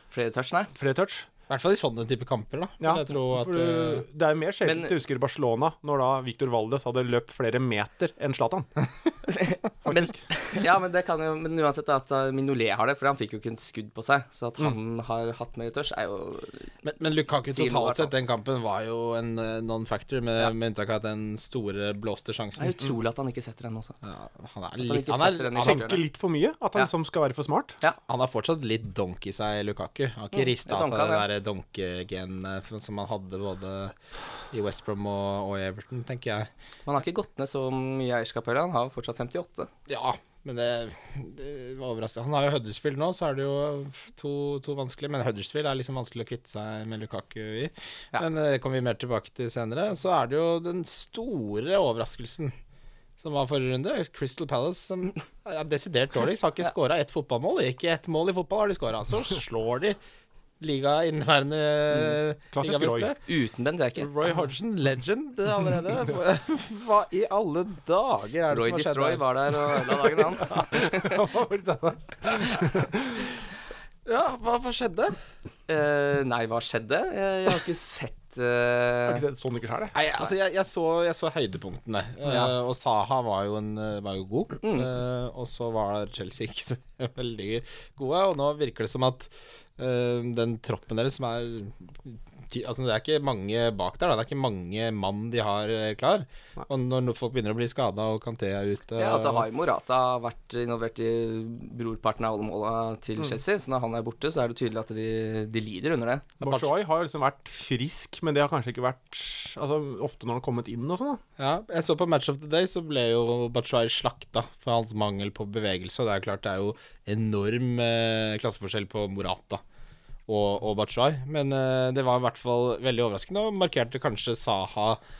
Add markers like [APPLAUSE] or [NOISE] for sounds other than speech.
Flere touch, [LAUGHS] nei. flere touch. I hvert fall i sånne type kamper, da. Ja, vil jeg tro at, eh, for du, det er mer sjeldent eh, Men- jeg husker i Barcelona, når da Victor Valdes hadde løpt flere meter enn Zlatan. Men, Faktisk. [LAUGHS] ja, men, det kan jo, men uansett at eh, Minolet har det, for han fikk jo ikke en skudd på seg. Så Mm. at han har hatt mer touch, er jo eh, men, men Lukaku Sier noe, i hvert totalt fall. sett, den kampen var jo en eh, non-factor, med, med unntak av den store blåste Det er Mm. sjansen. utrolig at han ikke setter den også. Ja, han, er ikke litt, han, setter er, den i han, kampen. er, Tenker litt for mye. At han Ja. liksom skal være for [LAUGHS] smart. han har fortsatt litt donk i seg, Lukaku. Han har Mm, ikke det rista av seg donka, det der donkegenet som han hadde både i West Brom og, og i Everton, tenker jeg. Man har ikke gått ned så mye eierskap heller, han har jo fortsatt 58. Ja, men det, det var overraskende. Han har jo Huddersfield nå, så er det jo to, to vanskelige. Men Huddersfield er liksom vanskelig å kvitte seg med Lukaku i. Ja. Men eh, det kommer vi mer tilbake til senere. Så er det jo den store overraskelsen som var forrige runde. Crystal Palace som er desidert dårligst, har ikke skåra ett fotballmål. Ikke ett mål i fotball har de skåra. Så slår de liga inneværende Klassisk ligamestere. Roy. Uten Bent Reke. Roy Hodgson, legend allerede. Hva i alle dager er det Roy som har skjedd? Destroy her? var der og ødela dagen, han. Ja, hva, hva skjedde? Eh, nei, hva skjedde? Eh, jeg har ikke sett eh, Er ikke det sånn ikke skjer, det? Nei, altså jeg, jeg, så, jeg så høydepunktene, eh, Ja. og Saha var jo, en, eh, var jo god. eh, og så var Chelsea ikke så [LAUGHS] veldig gode, og nå virker det som at eh, den troppen deres som er ty- Altså, det er ikke mange bak der, da. Det er ikke mange mann de har eh, klar. Og når folk begynner å bli skada og Kanté er ute ja, altså og- Har Morata vært involvert i brorparten av alle måla til Chelsea, så når han er borte, så er det tydelig at de, de lider under det. Bachoy har jo liksom vært frisk, men det har kanskje ikke vært Altså, ofte når han har kommet inn og sånn, da. Ja, jeg så på Match of the Day, så ble jo Batshuayi slakta for hans mangel på bevegelse. Og det er jo klart det er jo enorm eh, klasseforskjell på Morata og, og Batshuayi. Men eh, det var i hvert fall veldig overraskende, og markerte kanskje Saha